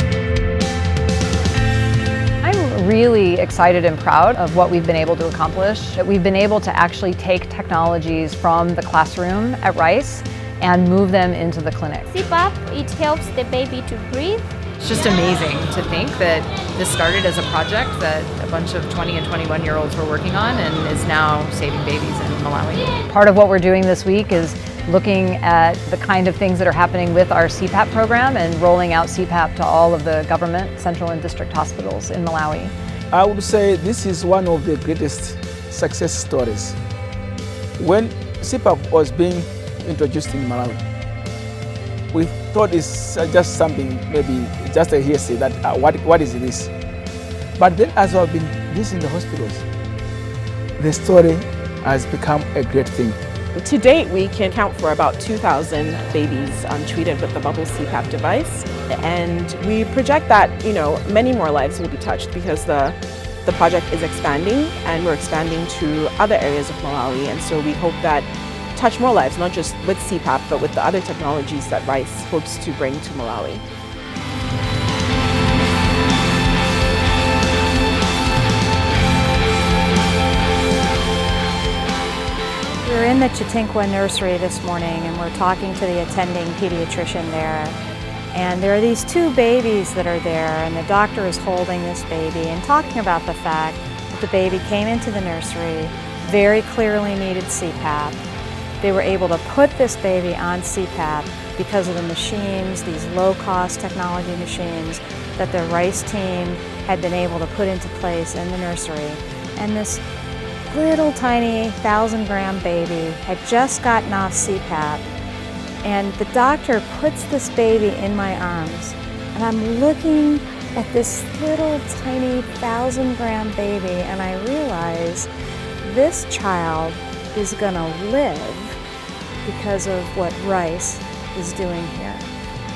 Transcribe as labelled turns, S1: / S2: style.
S1: Really excited and proud of what we've been able to accomplish. That we've been able to actually take technologies from the classroom at Rice and move them into the clinic.
S2: CPAP, it helps the baby to breathe.
S3: It's just amazing to think that this started as a project that a bunch of 20 and 21 year olds were working on and is now saving babies in Malawi.
S1: Part of what we're doing this week is looking at the kind of things that are happening with our CPAP program and rolling out CPAP to all of the government, central and district hospitals in Malawi.
S4: I would say this is one of the greatest success stories. When CPAP was being introduced in Malawi, we thought it's just something, maybe just a hearsay that uh, what, what is this? But then as I've been using the hospitals, the story has become a great thing.
S5: To date, we can count for about 2,000 babies um, treated with the Bubble CPAP device. And we project that, you know, many more lives will be touched because the, the project is expanding and we're expanding to other areas of Malawi. And so we hope that touch more lives, not just with CPAP, but with the other technologies that Rice hopes to bring to Malawi.
S6: In the Chatinkha nursery this morning and we're talking to the attending pediatrician there. And there are these two babies that are there and the doctor is holding this baby and talking about the fact that the baby came into the nursery, very clearly needed CPAP. They were able to put this baby on CPAP because of the machines, these low-cost technology machines that the RICE team had been able to put into place in the nursery. And this little tiny thousand gram baby had just gotten off CPAP and the doctor puts this baby in my arms and I'm looking at this little tiny thousand gram baby and I realize this child is gonna live because of what Rice is doing here.